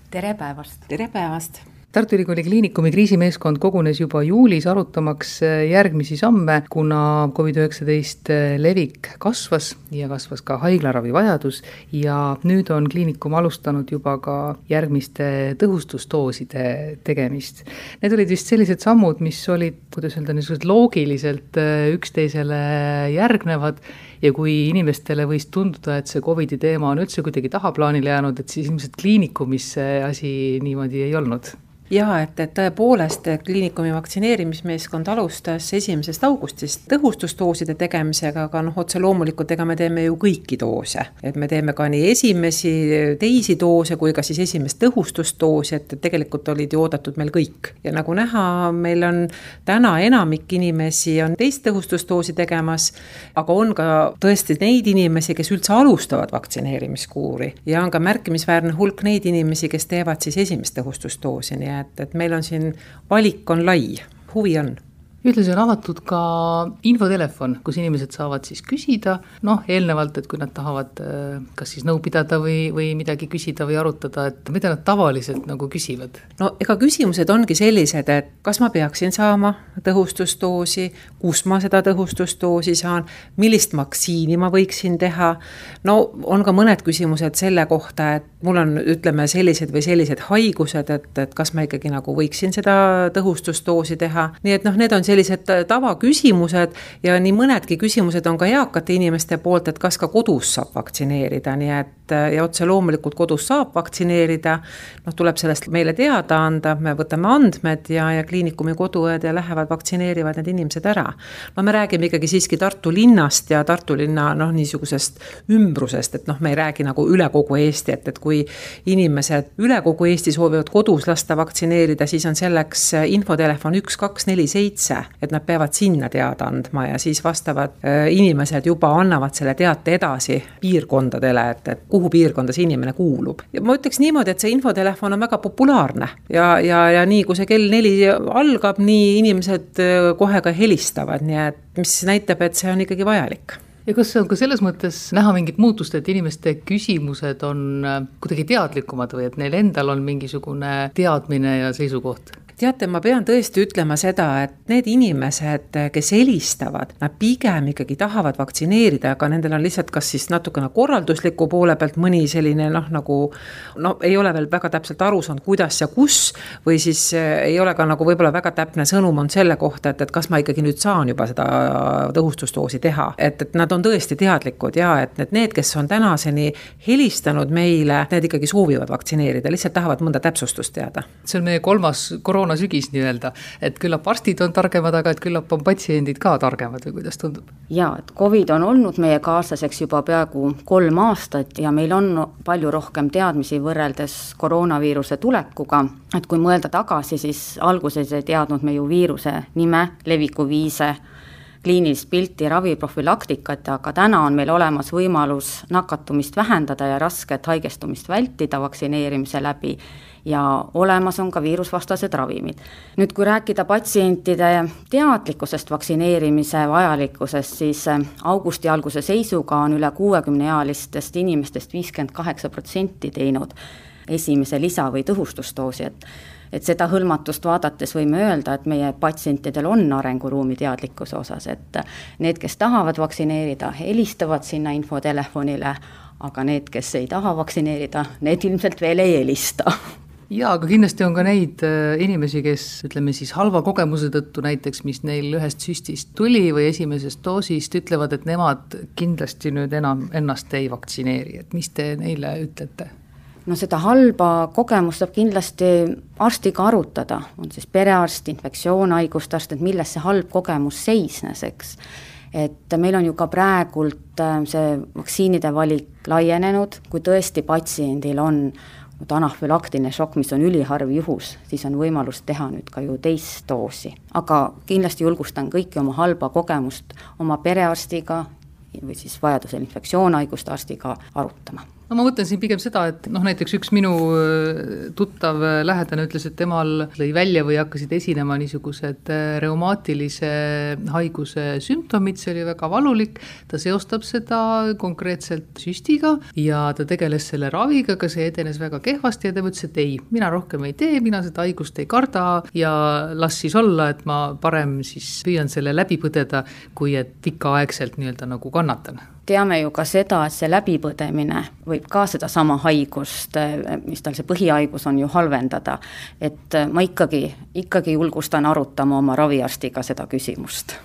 tere päevast! tere päevast! Tartu Ülikooli Kliinikumi kriisimeeskond kogunes juba juulis arutamaks äh, järgmisi samme, kuna Covid-19 äh, levik kasvas ja kasvas ka haiglaravi vajadus ja nüüd on kliinikum alustanud juba ka järgmiste tõhustusdooside tegemist. Need olid vist sellised sammud, mis olid, kuidas öelda, niisugused loogiliselt äh, üksteisele järgnevad ja kui inimestele võis tunduda, et see Covidi teema on üldse kuidagi tahaplaanile jäänud, et siis ilmselt kliinikumis see asi niimoodi ei olnud jaa, et, et tõepoolest kliinikumi vaktsineerimismeeskond alustas esimesest augustist tõhustusdooside tegemisega, aga noh, otse loomulikult, ega me teeme ju kõiki doose. et me teeme ka nii esimesi, teisi doose kui ka siis esimest tõhustusdoosi, et tegelikult olid ju oodatud meil kõik. ja nagu näha, meil on täna enamik inimesi on teist tõhustusdoosi tegemas, aga on ka tõesti neid inimesi, kes üldse alustavad vaktsineerimiskuuri ja on ka märkimisväärne hulk neid inimesi, kes teevad siis esimest tõhustusdoosi, nii et et, meil on siin, valik on lai, huvi on ühtlasi on avatud ka infotelefon, kus inimesed saavad siis küsida, noh, eelnevalt, et kui nad tahavad äh, kas siis nõu pidada või, või midagi küsida või arutada, et mida nad tavaliselt nagu küsivad? no ega küsimused ongi sellised, et kas ma peaksin saama tõhustusdoosi, kus ma seda tõhustusdoosi saan, millist vaktsiini ma võiksin teha, no on ka mõned küsimused selle kohta, et mul on, ütleme, sellised või sellised haigused, et, et kas ma ikkagi nagu võiksin seda tõhustusdoosi teha, nii et noh, need on sellised sellised äh, tavaküsimused ja nii mõnedki küsimused on ka eakate inimeste poolt, et kas ka kodus saab vaktsineerida, nii et ja otse loomulikult kodus saab vaktsineerida. noh, tuleb sellest meile teada anda, me võtame andmed ja, ja kliinikumi koduõed ja lähevad vaktsineerivad need inimesed ära. no me räägime ikkagi siiski Tartu linnast ja Tartu linna noh, niisugusest ümbrusest, et noh, me ei räägi nagu üle kogu Eesti, et, et kui inimesed üle kogu Eesti soovivad kodus lasta vaktsineerida, siis on selleks infotelefon üks, kaks, neli, seitse et nad peavad sinna teada andma ja siis vastavad äh, inimesed juba annavad selle teate edasi piirkondadele, et, et kuhu piirkonda see inimene kuulub. ma ütleks niimoodi, et see infotelefon on väga populaarne ja, ja, ja nii kui see kell neli algab, nii inimesed äh, kohe ka helistavad, nii et mis näitab, et see on ikkagi vajalik ja kas on ka selles mõttes näha mingit muutust, et inimeste küsimused on äh, kuidagi teadlikumad või et neil endal on mingisugune teadmine ja seisukoht? Teate, ma pean tõesti ütlema seda, et need inimesed, kes helistavad, nad pigem ikkagi tahavad vaktsineerida, aga nendel on lihtsalt kas siis natukene korraldusliku poole pealt mõni selline noh, nagu no ei ole veel väga täpselt aru saanud, kuidas ja kus, või siis eh, ei ole ka nagu võib-olla väga täpne sõnum on selle kohta, et, et kas ma ikkagi nüüd saan juba seda tõhustusdoosi teha. et, et nad on tõesti teadlikud ja et need, need, kes on tänaseni helistanud meile, need ikkagi soovivad vaktsineerida, lihtsalt tahavad mõnda täpsustust teada. see on meie kolmas koroona koroonasügis nii-öelda, et küllap arstid on targemad, aga et küllap on patsiendid ka targemad või kuidas tundub? jaa, et Covid on olnud meie kaaslaseks juba peaaegu kolm aastat ja meil on palju rohkem teadmisi võrreldes koroonaviiruse tulekuga, et kui mõelda tagasi, siis alguses ei teadnud me ju viiruse nime, levikuviise, kliinilist pilti, raviprofülaktikat, aga täna on meil olemas võimalus nakatumist vähendada ja rasket haigestumist vältida vaktsineerimise läbi ja olemas on ka viirusvastased ravimid. nüüd, kui rääkida patsientide teadlikkusest vaktsineerimise vajalikkusest, siis äh, augusti alguse seisuga on üle kuuekümneealistest inimestest viiskümmend kaheksa protsenti teinud esimese lisa- või tõhustusdoosi, et et seda hõlmatust vaadates võime öelda, et meie patsientidel on arenguruumi teadlikkuse osas, et need, kes tahavad vaktsineerida, helistavad sinna infotelefonile, aga need, kes ei taha vaktsineerida, need ilmselt veel ei helista jaa, aga kindlasti on ka neid äh, inimesi, kes ütleme siis halva kogemuse tõttu näiteks, mis neil ühest süstist tuli või esimesest doosist, ütlevad, et nemad kindlasti nüüd enam ennast ei vaktsineeri, et mis te neile ütlete? No seda halba kogemust saab kindlasti arstiga arutada, on siis perearst, infektsioonhaiguste arst, et milles see halb kogemus seisnes, eks. et meil on ju ka praegult äh, see vaktsiinide valik laienenud, kui tõesti patsiendil on nüüd anafülaktiline šokk, mis on üliharv juhus, siis on võimalus teha nüüd ka ju teist doosi. aga kindlasti julgustan kõiki oma halba kogemust oma perearstiga või siis vajadusel infektsioonhaiguste arstiga arutama no ma mõtlen siin pigem seda, et noh, näiteks üks minu äh, tuttav äh, lähedane ütles, et temal lõi välja või hakkasid esinema niisugused äh, reumaatilise haiguse sümptomid, see oli väga valulik, ta seostab seda konkreetselt süstiga ja ta tegeles selle raviga, aga see edenes väga kehvasti ja ta ütles, et ei, mina rohkem ei tee, mina seda haigust ei karda ja las siis olla, et ma parem siis püüan selle läbi põdeda, kui et pikaaegselt nii-öelda nagu kannatan teame ju ka seda, et see läbipõdemine võib ka sedasama haigust, mis tal see põhihaigus on ju, halvendada. et ma ikkagi, ikkagi julgustan arutama oma raviarstiga seda küsimust